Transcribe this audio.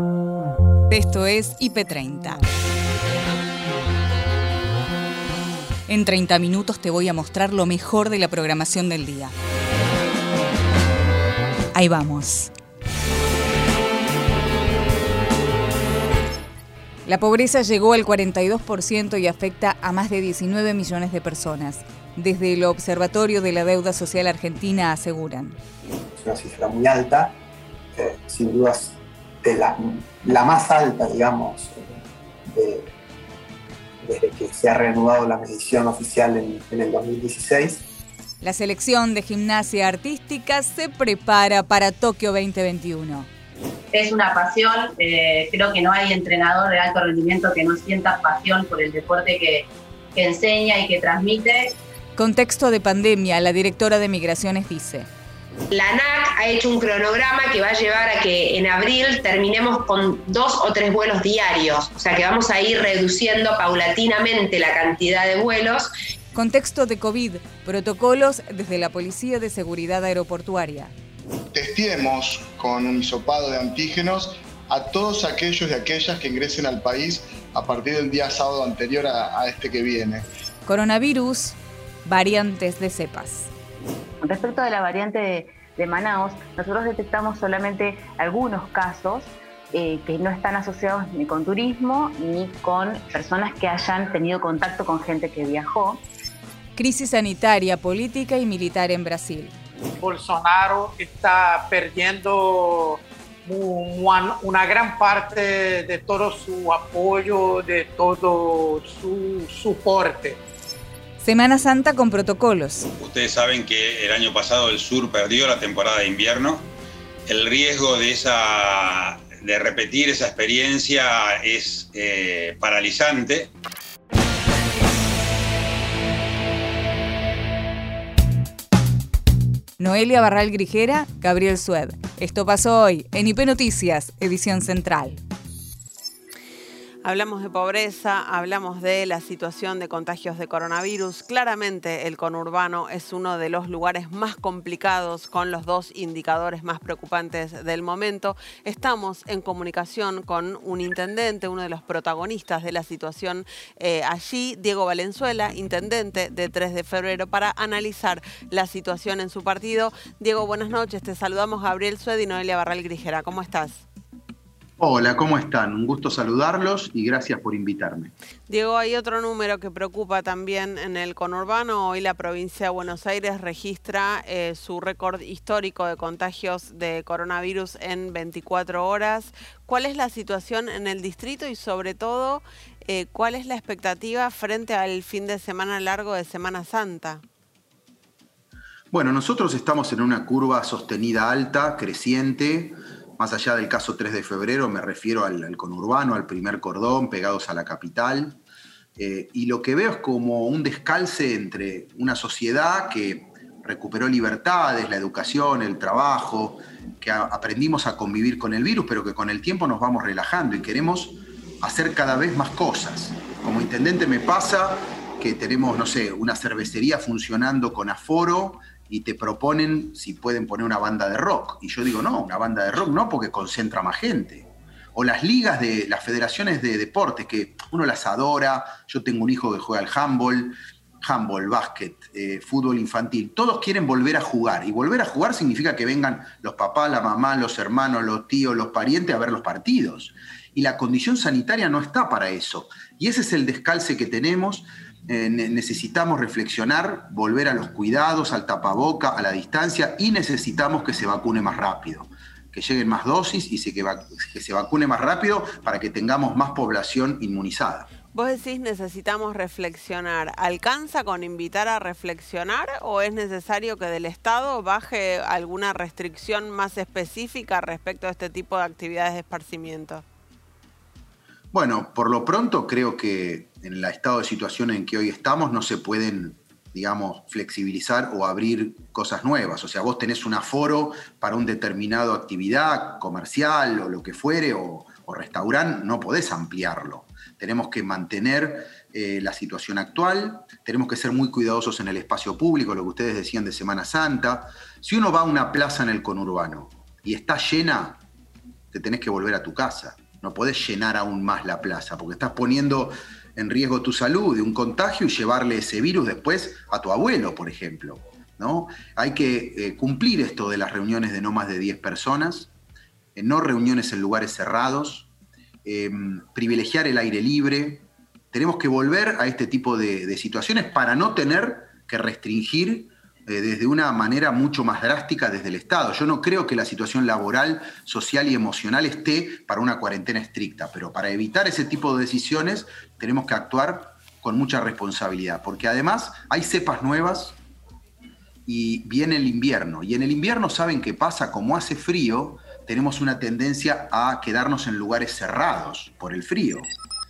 Esto es IP30. En 30 minutos te voy a mostrar lo mejor de la programación del día. Ahí vamos. La pobreza llegó al 42% y afecta a más de 19 millones de personas. Desde el Observatorio de la Deuda Social Argentina aseguran. Es una cifra muy alta, eh, sin dudas de la, la, más alta, digamos, de, desde que se ha reanudado la medición oficial en, en el 2016. La selección de gimnasia artística se prepara para Tokio 2021. Es una pasión, eh, creo que no hay entrenador de alto rendimiento que no sienta pasión por el deporte que, que enseña y que transmite. Contexto de pandemia, la directora de Migraciones dice. La ANAC ha hecho un cronograma que va a llevar a que en abril terminemos con dos o tres vuelos diarios, o sea que vamos a ir reduciendo paulatinamente la cantidad de vuelos. Contexto de COVID, protocolos desde la Policía de Seguridad Aeroportuaria. Testiemos con un hisopado de antígenos a todos aquellos y aquellas que ingresen al país a partir del día sábado anterior a, a este que viene. Coronavirus, variantes de cepas. Respecto de la variante de, de Manaus, nosotros detectamos solamente algunos casos eh, que no están asociados ni con turismo ni con personas que hayan tenido contacto con gente que viajó. Crisis sanitaria, política y militar en Brasil. Bolsonaro está perdiendo una gran parte de todo su apoyo, de todo su soporte. Semana Santa con protocolos. Ustedes saben que el año pasado el sur perdió la temporada de invierno. El riesgo de, esa, de repetir esa experiencia es eh, paralizante. Noelia Barral Grijera, Gabriel Sued. Esto pasó hoy en IP Noticias, edición central. Hablamos de pobreza, hablamos de la situación de contagios de coronavirus. Claramente el conurbano es uno de los lugares más complicados con los dos indicadores más preocupantes del momento. Estamos en comunicación con un intendente, uno de los protagonistas de la situación eh, allí, Diego Valenzuela, intendente de 3 de febrero, para analizar la situación en su partido. Diego, buenas noches. Te saludamos Gabriel Sued y Noelia Barral Grijera. ¿Cómo estás? Hola, ¿cómo están? Un gusto saludarlos y gracias por invitarme. Diego, hay otro número que preocupa también en el conurbano. Hoy la provincia de Buenos Aires registra eh, su récord histórico de contagios de coronavirus en 24 horas. ¿Cuál es la situación en el distrito y sobre todo eh, cuál es la expectativa frente al fin de semana largo de Semana Santa? Bueno, nosotros estamos en una curva sostenida alta, creciente más allá del caso 3 de febrero, me refiero al, conurbano, al primer cordón, pegados a la capital. Eh, y lo que veo es como un descalce entre una sociedad que recuperó libertades, la educación, el trabajo, que aprendimos a convivir con el virus, pero que con el tiempo nos vamos relajando y queremos hacer cada vez más cosas. Como intendente me pasa que tenemos, no sé, una cervecería funcionando con aforo y te proponen si pueden poner una banda de rock. Y yo digo, no, una banda de rock no, porque concentra más gente. O las ligas de las federaciones de deportes, que uno las adora. Yo tengo un hijo que juega al handball, handball, básquet, eh, fútbol infantil. Todos quieren volver a jugar. Y volver a jugar significa que vengan los papás, la mamá, los hermanos, los tíos, los parientes a ver los partidos. Y la condición sanitaria no está para eso. Y ese es el descalce que tenemos eh, necesitamos reflexionar, volver a los cuidados, al tapaboca, a la distancia y necesitamos que se vacune más rápido, que lleguen más dosis y que, que se vacune más rápido para que tengamos más población inmunizada. Vos decís necesitamos reflexionar. ¿Alcanza con invitar a reflexionar o es necesario que del Estado baje alguna restricción más específica respecto a este tipo de actividades de esparcimiento? Bueno, por lo pronto creo que en el estado de situación en que hoy estamos no se pueden, digamos, flexibilizar o abrir cosas nuevas. O sea, vos tenés un aforo para una determinada actividad comercial o lo que fuere, o, restaurante, no podés ampliarlo. Tenemos que mantener eh, la situación actual, tenemos que ser muy cuidadosos en el espacio público, lo que ustedes decían de Semana Santa. Si uno va a una plaza en el conurbano y está llena, te tenés que volver a tu casa. No podés llenar aún más la plaza, porque estás poniendo en riesgo tu salud de un contagio y llevarle ese virus después a tu abuelo, por ejemplo. ¿no? Hay que eh, cumplir esto de las reuniones de no más de 10 personas, eh, no reuniones en lugares cerrados, em, privilegiar el aire libre. Tenemos que volver a este tipo de situaciones para no tener que restringir desde una manera mucho más drástica desde el Estado. Yo no creo que la situación laboral, social y emocional esté para una cuarentena estricta, pero para evitar ese tipo de decisiones tenemos que actuar con mucha responsabilidad, porque además hay cepas nuevas y viene el invierno, y en el invierno saben qué pasa, como hace frío, tenemos una tendencia a quedarnos en lugares cerrados por el frío,